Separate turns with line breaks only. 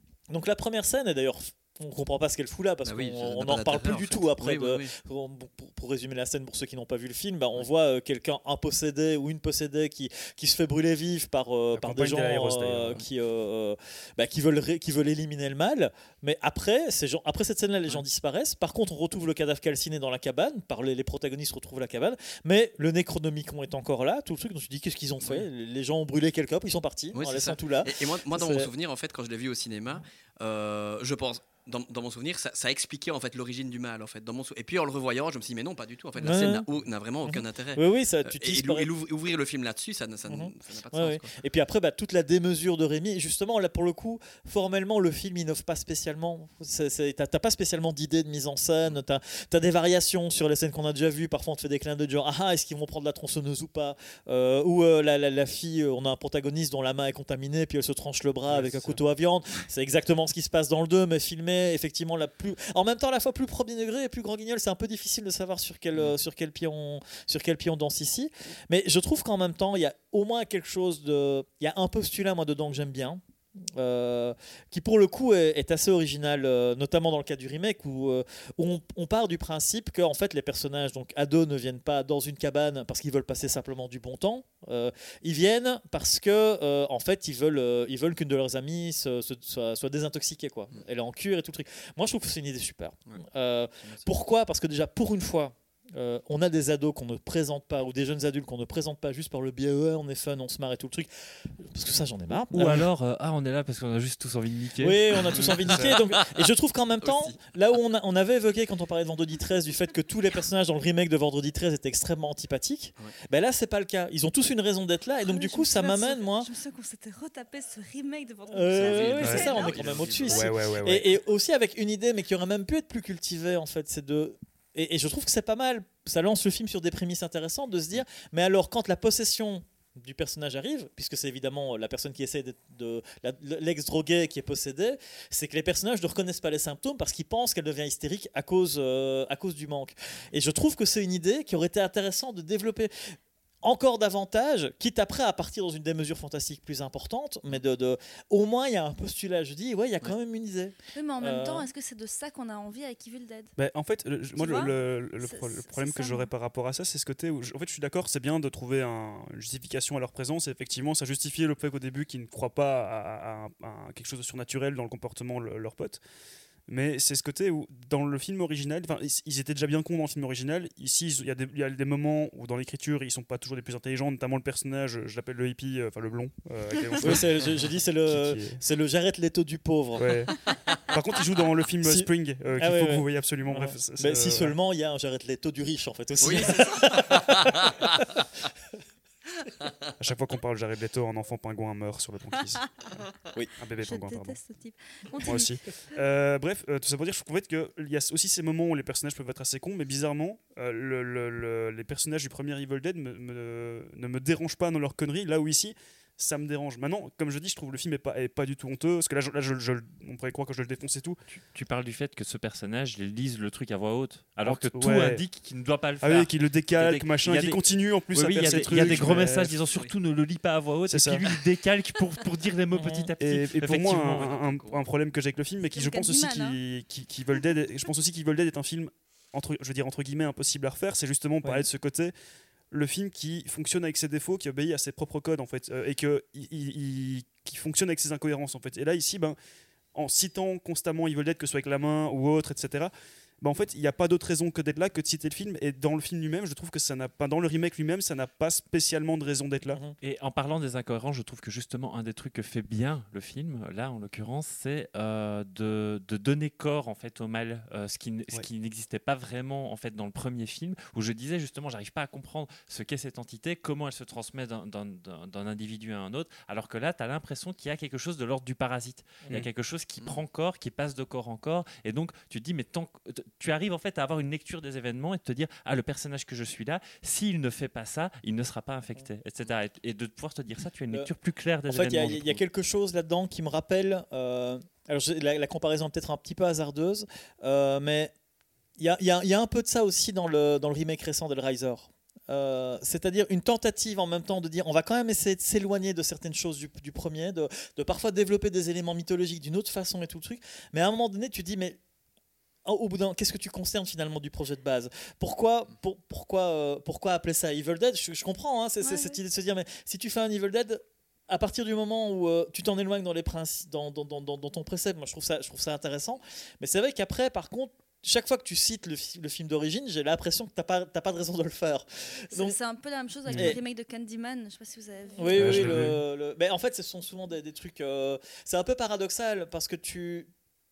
donc la première scène est d'ailleurs on comprend pas ce qu'elle fout là parce
Bah oui,
qu'on n'en reparle plus du
fait.
tout après
Oui, oui,
de-
oui.
pour, pour- pour résumer la scène pour ceux qui n'ont pas vu le film, bah, on voit euh, quelqu'un un possédé ou une possédée qui, qui se fait brûler vif par, euh, par des gens euh, qui, euh, bah, qui, veulent ré- qui veulent éliminer le mal. Mais après, ces gens, après cette scène-là, les gens disparaissent. Par contre, on retrouve le cadavre calciné dans la cabane. Par les, les protagonistes retrouvent la cabane. Mais le Necronomicon est encore là. Tout le truc. Donc tu te dis qu'est-ce qu'ils ont fait? Les gens ont brûlé quelqu'un, puis ils sont partis
Oui,
en laissant
ça.
tout là.
Et, et moi, moi, dans mon souvenir, en fait, quand je l'ai vu au cinéma, euh, je pense, dans, dans mon souvenir, ça, ça expliquait en fait l'origine du mal, en fait. Dans mon sou- Et puis en le revoyant, je me suis dit, mais non, pas du tout. En fait, la
Ouais,
scène
ouais.
n'a vraiment aucun intérêt.
Oui, oui, ça,
Euh,
tu
et, et ouvrir le film là-dessus, ça
Mhm.
n'a pas de
Ouais,
sens. quoi.
Et puis après, bah, toute la démesure de Rémi. Justement, là, pour le coup, formellement, le film innove pas spécialement. T'as pas spécialement d'idée de mise en scène. T'as as des variations sur les scènes qu'on a déjà vues. Parfois, on te fait des clins de genre, ah, est-ce qu'ils vont prendre la tronçonneuse ou pas? Euh, Ou euh, la, la- la fille, on a un protagoniste dont la main est contaminée, puis elle se tranche le bras avec un couteau à viande. C'est exactement ce qui se passe dans le 2, mais filmé effectivement la plus. En même temps, à la fois plus premier degré et plus grand guignol. C'est un peu difficile de savoir sur quel, euh, sur quel pied on, sur quel pied on danse ici. Mais je trouve qu'en même temps, il y a au moins quelque chose de. Il y a un postulat, moi, dedans que j'aime bien. Euh, qui pour le coup est, est assez original, euh, notamment dans le cas du remake où, euh, où on, on part du principe que en fait les personnages donc ados ne viennent pas dans une cabane parce qu'ils veulent passer simplement du bon temps. Ils viennent parce que en fait ils veulent ils veulent qu'une de leurs amies se- se- soit, soit désintoxiquée quoi. Elle est en cure et tout le truc. Moi je trouve que c'est une idée super.
Ouais.
Pourquoi? Parce que déjà, pour une fois, euh, on a des ados qu'on ne présente pas, ou des jeunes adultes qu'on ne présente pas juste par le biais, ouais, on est fun, on se marre et tout le truc. Parce que ça, j'en ai marre.
Ou
Euh,
alors, euh, ah, on est là parce qu'on a juste tous envie de niquer.
oui, on a tous envie de niquer. donc- et je trouve qu'en même temps,
Aussi.
là où on, a- on avait évoqué quand on parlait de Vendredi 13 du fait que tous les personnages dans le remake de Vendredi 13 étaient extrêmement antipathiques,
Ouais.
ben là c'est pas le cas. Ils ont tous une raison d'être là et donc
Ah,
du coup ça m'amène moi.
Je me souviens qu'on s'était retapé ce remake de Vendredi
Euh,
13.
oui, c'est ça, on est quand même au-dessus ici.
Ouais, ouais, ouais. ouais.
Et, et aussi avec une idée, mais qui aurait même pu être plus cultivée en fait, c'est de. Et, je trouve que c'est pas mal. Ça lance le film sur des prémices intéressantes de se dire, mais alors quand la possession du personnage arrive, puisque c'est évidemment la personne qui essaie de l'ex-drogué qui est possédé, c'est que les personnages ne reconnaissent pas les symptômes parce qu'ils pensent qu'elle devient hystérique à cause, euh, à cause du manque. Et je trouve que c'est une idée qui aurait été intéressante de développer encore davantage, quitte après à partir dans une démesure fantastique plus importante, mais de, de au moins il y a un postulat. Je dis, ouais, il y a quand même une idée.
Oui, mais en même
Euh,
temps, est-ce que c'est de ça qu'on a envie avec Evil Dead?
Bah, en fait, le- moi, le, problème que j'aurais par rapport à ça, c'est ce côté où, je- en fait, je suis d'accord, c'est bien de trouver un- une justification à leur présence. Et effectivement, ça justifie le fait qu'au début, qu'ils ne croient pas à, à- à- à quelque chose de surnaturel dans le comportement de leur pote. Mais c'est ce côté où, dans le film original, enfin, ils- ils étaient déjà bien cons dans le film original. Ici, il y, a des- il y a des moments où, dans l'écriture, ils sont pas toujours les plus intelligents, notamment le personnage, je l'appelle le hippie, euh, enfin le blond. euh,
Oui, je dis c'est le, c'est le Jared Leto du pauvre.
Ouais. Par contre, il joue dans le film
Si-
Spring, euh, qu'il
Ah ouais,
faut que
ouais.
vous voyez absolument. Bref, c'est-
Mais si
euh,
seulement il y a un Jared Leto du riche en fait aussi.
Oui, c'est ça.
À chaque fois qu'on parle Jared Leto, un enfant pingouin meurt sur le banquise.
Oui.
Un bébé
Je
pingouin, pardon.
déteste ce type.
Moi aussi. Euh, bref, euh, tout ça pour dire, je trouve en fait qu'il y a aussi ces moments où les personnages peuvent être assez cons, mais bizarrement, euh, le- le- le- les personnages du premier Evil Dead me- me- ne me dérangent pas dans leur conneries, là où ici, ça me dérange. Maintenant, comme je dis, je trouve le film est pas, est pas du tout honteux, parce que là, je- là je- je- on pourrait croire que je le défonce et tout.
Tu, tu parles du fait que ce personnage lise le truc à voix haute, alors que
Ouais.
tout indique qu'il ne doit pas le
Ah
faire.
oui, qui le décalque,
des-
machin,
il y a
qui
des-
continue en plus
Oui,
à
oui,
faire
y a
ses
des,
trucs.
il y a des gros
mais-
messages disant surtout ne le lis pas à voix haute, et
ça.
puis lui il décalque pour, pour dire les mots petit à petit.
Et, et pour moi, un, un- un problème que j'ai avec le film, mais qui je
Comme
pense aussi qui, Dead est- je pense aussi qu'Evil Dead est un film entre, je veux dire entre guillemets impossible à refaire. C'est justement parler de ce côté, le film qui fonctionne avec ses défauts, qui obéit à ses propres codes en fait, euh, et que il- qui fonctionne avec ses incohérences en fait. Et là ici, ben, en citant constamment Evil Dead, que ce soit avec la main ou autre, etc. Ben, en fait, il n'y a pas d'autre raison que d'être là que de citer le film. Et dans le film lui-même, je trouve que ça n'a pas, dans le remake lui-même, ça n'a pas spécialement de raison d'être là.
Mhm.
Et en parlant des incohérences, je trouve que justement un des trucs que fait bien le film, là en l'occurrence, c'est euh, de, de donner corps en fait au mal, euh, ce qui, n- ce
Ouais.
qui n'existait pas vraiment en fait dans le premier film, où je disais justement, j'arrive pas à comprendre ce qu'est cette entité, comment elle se transmet d'un- individu à un autre, alors que là, tu as l'impression qu'il y a quelque chose de l'ordre du parasite. Il y a
Mhm.
quelque chose qui
Mhm.
prend corps, qui passe de corps en corps, et donc tu te dis, mais tant que- tu arrives en fait à avoir une lecture des événements et de te dire, ah le personnage que je suis là, s'il ne fait pas ça, il ne sera pas infecté, etc. Et, de pouvoir te dire ça, tu as une
Euh,
lecture plus claire des
En fait, il y a-
événements.
il y, a quelque chose là-dedans qui me rappelle. euh, alors, la, la comparaison est peut-être un petit peu hasardeuse, euh, mais il y y a un peu de ça aussi dans le, dans le remake récent d'Hellraiser. Euh, C'est-à-dire une tentative en même temps de dire on va quand même essayer de s'éloigner de certaines choses du, du premier, de, de parfois développer des éléments mythologiques d'une autre façon et tout le truc. Mais à un moment donné, tu dis mais au bout d'un qu'est-ce que tu concernes finalement du projet de base? Pourquoi, pour- pourquoi, euh, pourquoi appeler ça Evil Dead? Je, je comprends, hein, c'est c'est
Ouais,
cette idée de se dire mais si tu fais un Evil Dead, à partir du moment où euh, tu t'en éloignes dans, les principes, dans, dans, dans, dans- dans ton précepte, moi je trouve ça, je trouve ça intéressant. Mais c'est vrai qu'après, par contre, chaque fois que tu cites le, fi- le film d'origine, j'ai l'impression que tu n'as pas, t'as pas de raison de le faire.
C'est
Donc-
c'est un peu la même chose avec
Et-
le remake de Candyman. Je sais pas si vous avez vu.
Oui, oui,
je
oui,
l'ai
le- le- Mais en fait, ce sont souvent des, des trucs. euh, C'est un peu paradoxal parce que tu.